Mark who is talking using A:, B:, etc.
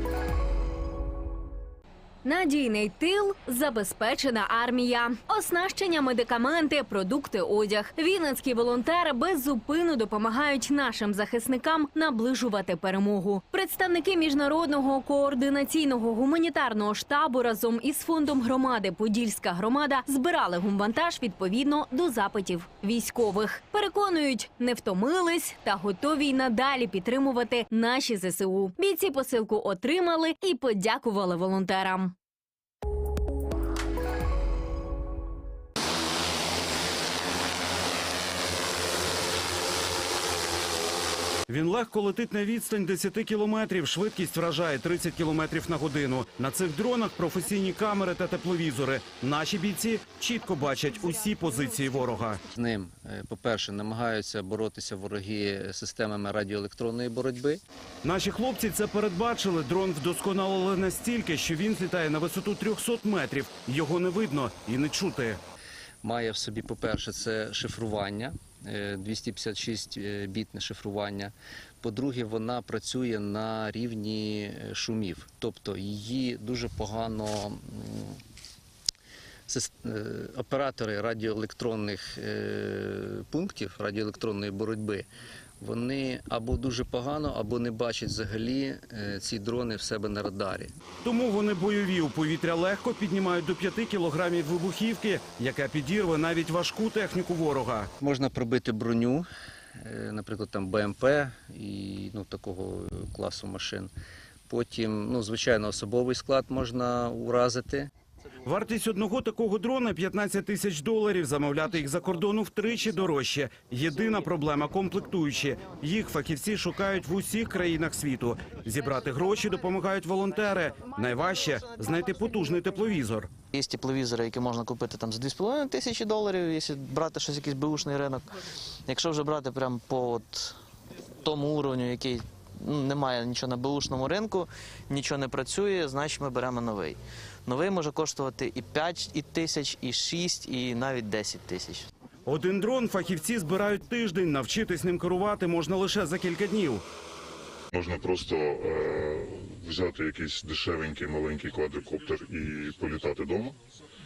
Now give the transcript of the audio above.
A: Надійний тил, забезпечена армія, оснащення, медикаменти, продукти, одяг. Вінницькі волонтери без зупину допомагають нашим захисникам наближувати перемогу. Представники міжнародного координаційного гуманітарного штабу разом із фондом громади Подільська громада збирали гумвантаж відповідно до запитів військових. Переконують, не втомились та готові й надалі підтримувати наші ЗСУ. Бійці посилку отримали і подякували волонтерам.
B: Він легко летить на відстань 10 кілометрів. Швидкість вражає 30 кілометрів на годину. На цих дронах професійні камери та тепловізори. Наші бійці чітко бачать усі позиції ворога.
C: З ним, е, по-перше, намагаються боротися вороги системами радіоелектронної боротьби.
B: Наші хлопці це передбачили. Дрон вдосконалили настільки, що він злітає на висоту 300 метрів. Його не видно і не чути.
C: Має в собі, по-перше, це шифрування, 256 бітне шифрування. По-друге, вона працює на рівні е, шумів, тобто її дуже погано. е, Оператори радіоелектронних е, пунктів радіоелектронної боротьби вони або дуже погано, або не бачать взагалі е, ці дрони в себе на радарі.
B: Тому вони бойові у повітря легко піднімають до 5 кілограмів вибухівки, яка підірве навіть важку техніку ворога.
C: Можна пробити броню, е, наприклад, там БМП і ну, такого класу машин. Потім, ну, звичайно, особовий склад можна уразити.
B: Вартість одного такого дрона 15 тисяч доларів. Замовляти їх за кордону втричі дорожче. Єдина проблема комплектуючі. Їх фахівці шукають в усіх країнах світу. Зібрати гроші допомагають волонтери. Найважче знайти потужний тепловізор.
D: Є тепловізори, які можна купити там за 2,5 тисячі доларів, якщо брати щось якийсь беушний ринок. Якщо вже брати прямо по от тому уровню, який ну, немає нічого на беушному ринку, нічого не працює, значить ми беремо новий. Новий може коштувати і 5 і тисяч, і 6, і навіть 10 тисяч.
B: Один дрон фахівці збирають тиждень. Навчитись ним керувати можна лише за кілька днів.
E: Можна просто е, взяти якийсь дешевенький маленький квадрокоптер і політати вдома.